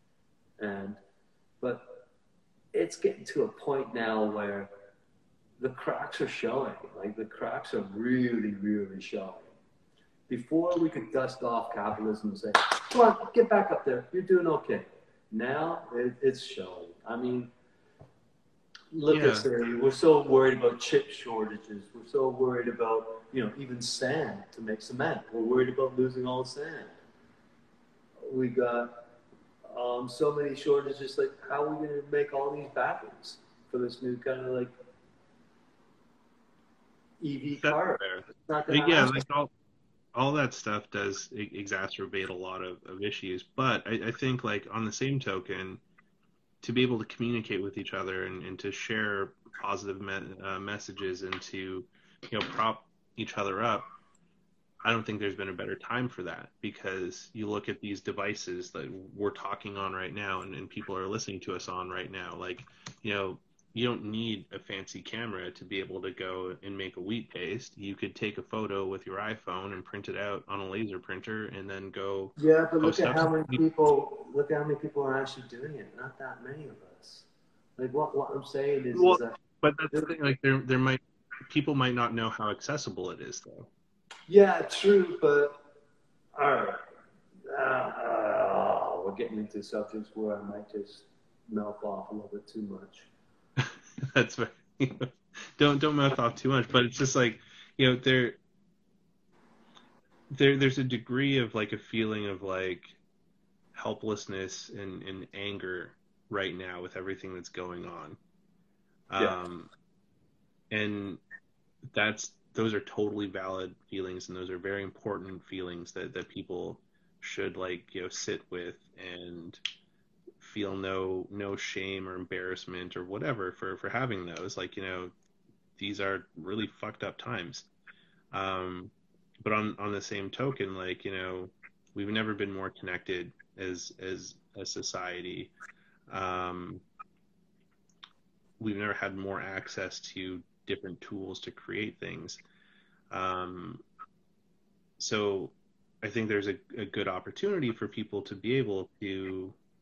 And, but it's getting to a point now where the cracks are showing. Like the cracks are really, really showing. Before we could dust off capitalism and say, come on, get back up there. You're doing okay. Now it, it's showing. I mean, look yeah. at we're so worried about chip shortages. We're so worried about, you know, even sand to make cement. We're worried about losing all the sand. We got um, so many shortages. Like, how are we going to make all these batteries for this new kind of like EV car? yeah, like all, all that stuff does exacerbate a lot of, of issues. But I, I think, like, on the same token, to be able to communicate with each other and, and to share positive me- uh, messages and to you know prop each other up I don't think there's been a better time for that because you look at these devices that we're talking on right now and, and people are listening to us on right now. Like, you know, you don't need a fancy camera to be able to go and make a wheat paste. You could take a photo with your iPhone and print it out on a laser printer and then go. Yeah, but look at how many people look at how many people are actually doing it. Not that many of us. Like what what I'm saying is, well, is that but that's the thing. Like there there might people might not know how accessible it is though. Yeah, true, but all right. Uh, uh, we're getting into subjects where I might just mouth off a little bit too much. that's right. don't don't mouth off too much, but it's just like you know there there there's a degree of like a feeling of like helplessness and, and anger right now with everything that's going on. Um, yeah. and that's those are totally valid feelings and those are very important feelings that, that people should like you know sit with and feel no no shame or embarrassment or whatever for for having those. Like you know these are really fucked up times. Um but on on the same token like you know we've never been more connected as as a society. Um we've never had more access to different tools to create things. Um so i think there's a, a good opportunity for people to be able to